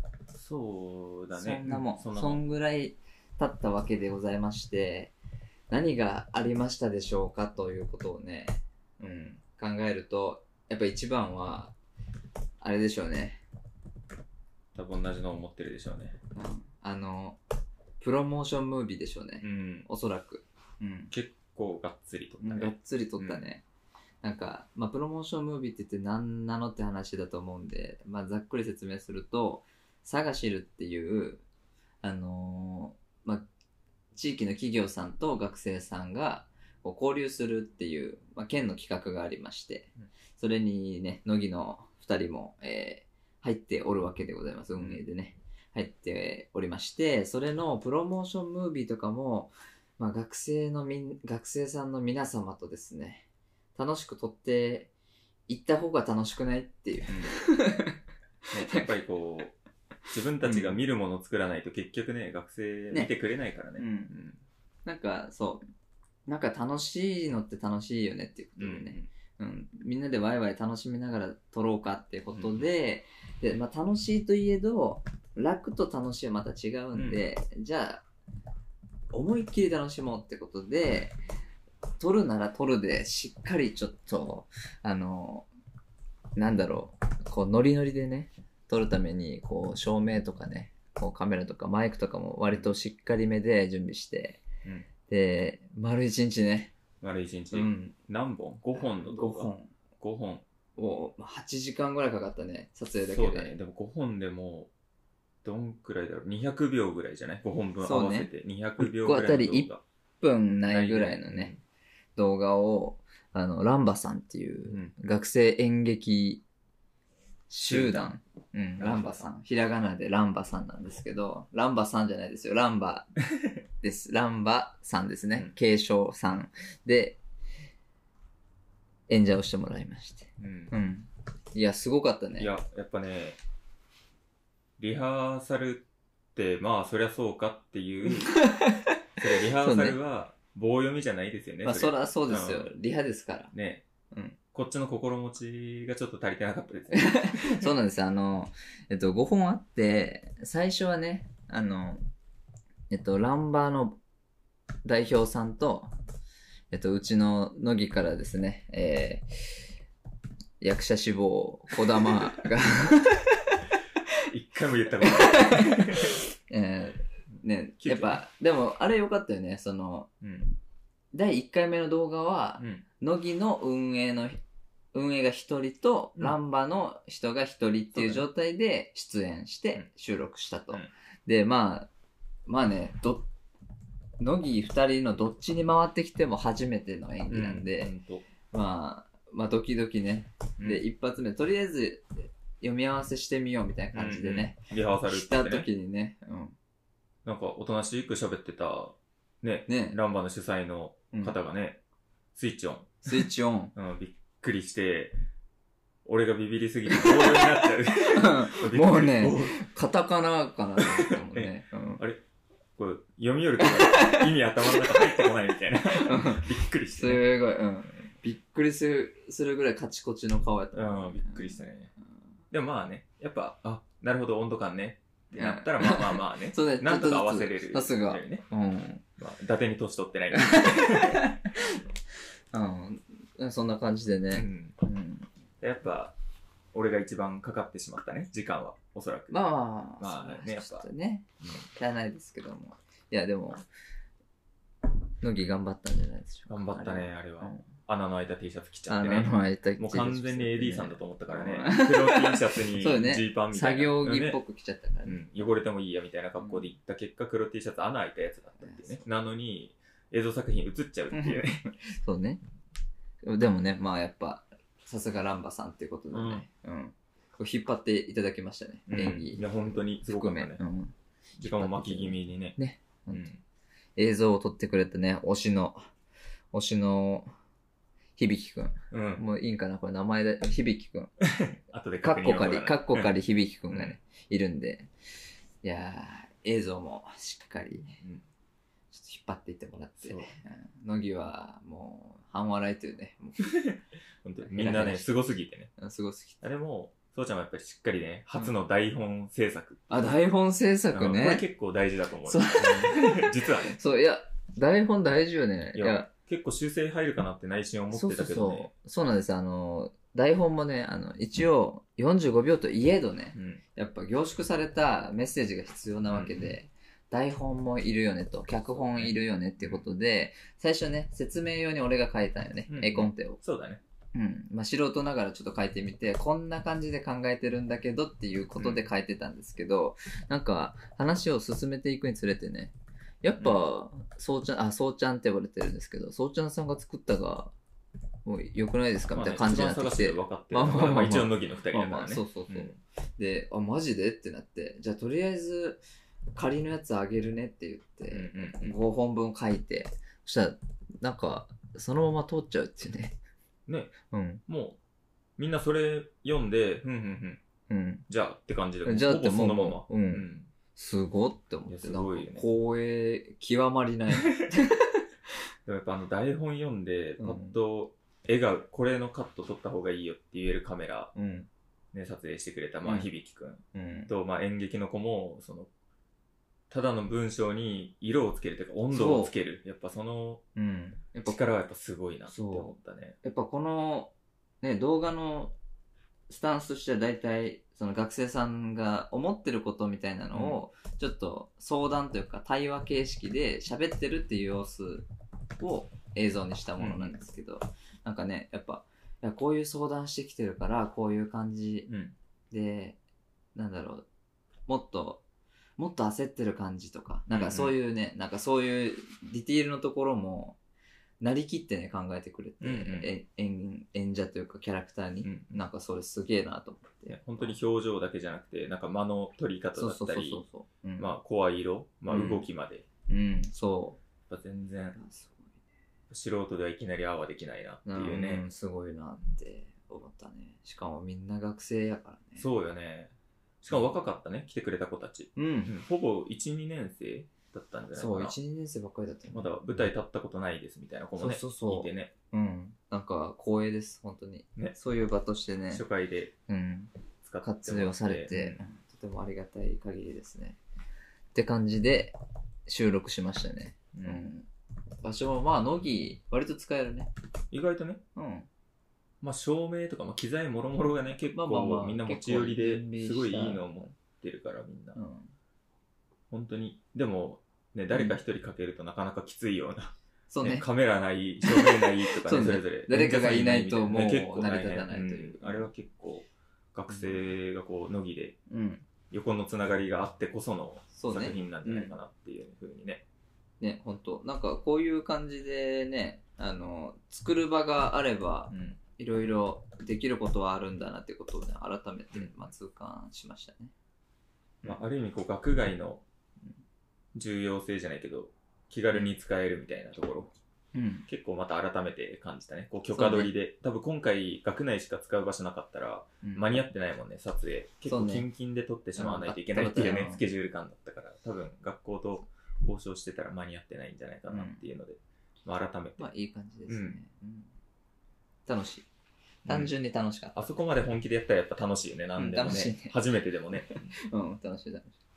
そうだね。そんなもん。そそんなもんんぐらい経ったわけでございまして、何がありましたでしょうかということをね、うん、考えると、やっぱ一番は、あれでしょうね、多分同じのを持ってるでしょうね。うんあの、プロモーションムービーでしょうね、うん。おそらく。うん。結構がっつりとったがっね。つり撮ったね。なんか、まあ、プロモーションムービーって言って何なのって話だと思うんで、まあ、ざっくり説明すると、サガシルっていう、あのーまあ、地域の企業さんと学生さんがこう交流するっていう、まあ、県の企画がありましてうん、それにね、乃木の2人も、えー入っておるわけでございます、ん運営でね。入っておりまして、それのプロモーションムービーとかも、まあ、学生のみん、学生さんの皆様とですね、楽しく撮っていった方が楽しくないっていう。うんねやっぱりこう、自分たちが見るものを作らないと結局ね、学生見てくれないからね。ねなんか、そう。なんか楽しいのって楽しいよねっていうこうとんでね。うん。みんなでワイワイ楽しみながら撮ろうかってことで、で、まあ楽しいといえど、楽と楽しいはまた違うんで、じゃあ、思いっきり楽しもうってことで、撮るなら撮るで、しっかりちょっと、あの、なんだろう、こう、ノリノリでね、撮るために、こう、照明とかね、こう、カメラとかマイクとかも割としっかりめで準備して、うんで、丸一日ね、丸一日、うん、何本 ?5 本の動5画。本5本。をまあ8時間ぐらいかかったね、撮影だけそで。うだね。でも5本でも、どんくらいだろう ?200 秒ぐらいじゃない ?5 本分合わせて。200秒ぐらいの動画。。一個10分ないぐらいのね、動画を、あの、ランバさんっていううんうん。学生演劇集団。うん、ラランンババささん。ひらがなでランバさんなんですけど、ランバさんじゃないですよ。ランバ です。ランバさんですね。うん継承さんで、演者をしてもらいまして。うんうん。いや、すごかったね。いや、やっぱね、リハーサルって、まあ、そりゃそうかっ ていう、それリハーサルは棒読みじゃないですよね。まあ、それらそうですよ。リハですから。ね。うんこっちの心持ちがちょっと足りてなかったですね。 そうなんです。あの、えっと、5本あって、最初はね、あの、えっと、ランバーの代表さんと、えっと、うちの乃木からですね、えー、役者志望、児玉 が、一回も言ったことない。 えー、ね、急遽やっぱ、でも、あれ良かったよね、その、うん。第1回目の動画はう、ん。乃木の運営の、運営が1人と、うんランバの人が1人っていうそ状う態で出演しうてん収録したと。うんで、まあ、まあね、ど、乃木2人のどっちに回ってきても初めての演技なんうで、んほんとまあ、まあドキドキね。うんで、一発目、とりあえず読み合わせしてみようみたいな感じでね、うんうんリハーサルしたってね時にね、うん。なんかおとなしく喋ってた、ね、ねランバの主催のうん方がね、スイッチオン、。スイッチオン うん、びっくりして、俺がビビりすぎて、ボールになっちゃうびっくり。 もうねボールカタカナかなと思ったもんね。 うんこう読み寄るから意味頭の中入ってこないみたいな。 うんびっくりしすて、ね。ごい、うん。びっくりするするぐらいカチコチの顔やった。うん、びっくりしたね。うん。でもまあね、やっぱ、あ、なるほど、温度感ね。ってなったら、まあまあまあね 。そうね、なんとか合わせれちょっる。とずつさすが。ね。うん。まあ、伊達に年取っ てない。うん。そんな感じでうね。ん。うん。やっぱ、俺が一番かかってしまったね、時間は。おそらく。まあまあまあねやっぱちょっとね、うん汚いですけども。いや、でも、乃木頑張ったんじゃないでしょうか。頑張ったね、あれあれは。うは。ん穴の開いた T シャツ着ちゃっあての、あね。の、あれだけもう完全に AD さんだと思ったからねう。黒 T シャツにジそうねーパンみたい作な。業着っぽく着ちゃったからうね。ん、汚れてもいいやみたいな格好で行った結果、黒 T シャツ穴開いたやつだったっていうね。なのに、映像作品映っちゃうっていうね。そうね。でもね、まあやっぱ、さすがランバさんっていうことでね。うん。こう引っ張っていただきましたね。演技いや、本当にすごか含っめ。たね。うん。時間も巻き気味にね。ね。う本当ん。映像を撮ってくれたね、推しの、推しの、響くん。うん。もういいんかなこれ名前で、響くん。あとでカ確ッ認コをカリ、カッコカリり。響くんがね、いるんで。いやー、映像もしっかり、うんちょっと引っ張っていってもらって。そううん乃木はもう、半笑いというね、も本当にみんなね、すごすぎてね。うすごすぎて。あれも、そうちゃんもやっぱりしっかりね、初の台本制作。あ、台本制う作んこれね。結構大事だと思う。そううん実はね。そう、いや、台本大事よね。いいや、や、結構修正入るかなって内心思っそうてそたうけどねそ。う。そうなんです。あの、台本もね、あの、一応、45秒といえどね、うんやっぱ凝縮されたメッセージが必要なわけで、台本もいるよねと、脚本いるよねっていうことで、最初ね、説明用に俺が書いたんよねう、ん絵コンテを。そうだね。うん。まあ、素人ながらちょっと書いてみて、こんな感じで考えてるんだけどっていうことで書いてたんですけど、なんか、話を進めていくにつれてね、やっぱ、そうちゃん、あ、そうちゃんって呼ばれてるんですけど、そうちゃんさんが作ったが、もう良くないですかみたいな感じになってきて、まあね一番探して分かってまあまあまあまある。まあ一応、乃木の二人だまかあまらあ、ねそ。うそうそう。うんで、あ、マジでってなって、じゃあとりあえず、仮のやつあげるねって言って、うんうん5本分書いて、そしたら、なんか、そのまま通っちゃうっていうね。ね。うん。もう、みんなそれ読んで、ふんふんふん、うん。じゃあって感じで、じゃあってほぼそのままも。ううんん。すごって思っいやて、すなんごいかよね光栄極まりない。でもやっぱあの台本読んで、うんパッと、絵がこれのカット撮った方がいいよって言えるカメラ、うん。ね、撮影してくれた、まうあ、ん響くんうん。と、まあ、演劇の子も、その、ただの文章に色をつけるというか、温度をつける。やっぱそのうん。やっぱ、力はやっぱすごいなって思ったね。やっぱこの、ね、動画のスタンスとしては大体、その学生さんが思ってることみたいなのを、ちょっと相談というか対話形式で喋ってるっていう様子を映像にしたものなんですけど、なんかね、やっぱ、いやこういう相談してきてるから、こういう感じうん。で、なんだろう、もっと、もっと焦ってる感じとか、なんうんかうんそういうね、なんかそういうディティールのところも、なりきってね、考えてくれて、うんうんえ演演者というかキャラクターに、うんなんかそれすげえなと思って。ね本当に表情だけじゃなくて、なんか間の取り方そだうそっうそたうり、そう。うん、まあ、声色、まあ、うん動きまで、うやん、そっぱ全う。然す素人ではいきなりああはできないなってごいいね、ううねん。すごいなって思ったね。しかもみんな学生やからね。う。そうよね。しかも若かったね、来てくれた子たち。う。うんんほぼ1、2年生だったんじゃないそう、かな1、。2年生ばっかりだったよねまだ舞台立ったことないですみたいな子もね、そうそうそういてね。うん。なんか光栄です、本当に。ねそういう場としてね、初回でうん、使ってもらって活用されて、とてもありがたい限りですね。って感じで収録しましたね。うんうん、場所もまあ、乃木、割と使えるね。意外とね、うん。まあ、照明とか、まあ、機材もろもろがね結まあ構まあまあみんな持ち寄り結構準備しでたすごいいいのを持ってるからみんな、うん本当にでもね誰か一人かけるとなかなかきついような、 そうねねカメラない照明ないとかそうねねそれぞれ誰かがいないとね結構もう成り大変立たないといううんあれは結構学生がこう乃木でうん。横のつながりがあってこそのそう作ね。品なんじゃないかなっていうふうにねね、本当なんかこういう感じでね、あの、作る場があれば、うんいろいろできることはあるんだなっていうことをね、改めてうん、まあ、痛感しましたね。まあ、ある意味こう学外の重要性じゃないけど気軽に使えるみたいなところうん。結構また改めて感じたね。こう許可取りで、多分今回学内しか使う場所なかったら、間に合ってないもんね、撮影。結そう構ねキンキンで撮ってしまわないといけないっていうね、スケジュール感だったから、多分学校と交渉してたら間に合ってないんじゃないかなっていうので、まあ、改めて。まあ、いい感じですね。うん楽しい。単うん純に楽しかった。あそこまで本気でやったらやっぱ楽しいよね、なんでうもんね。楽しいね初めてでもね。うん、楽しい楽しい。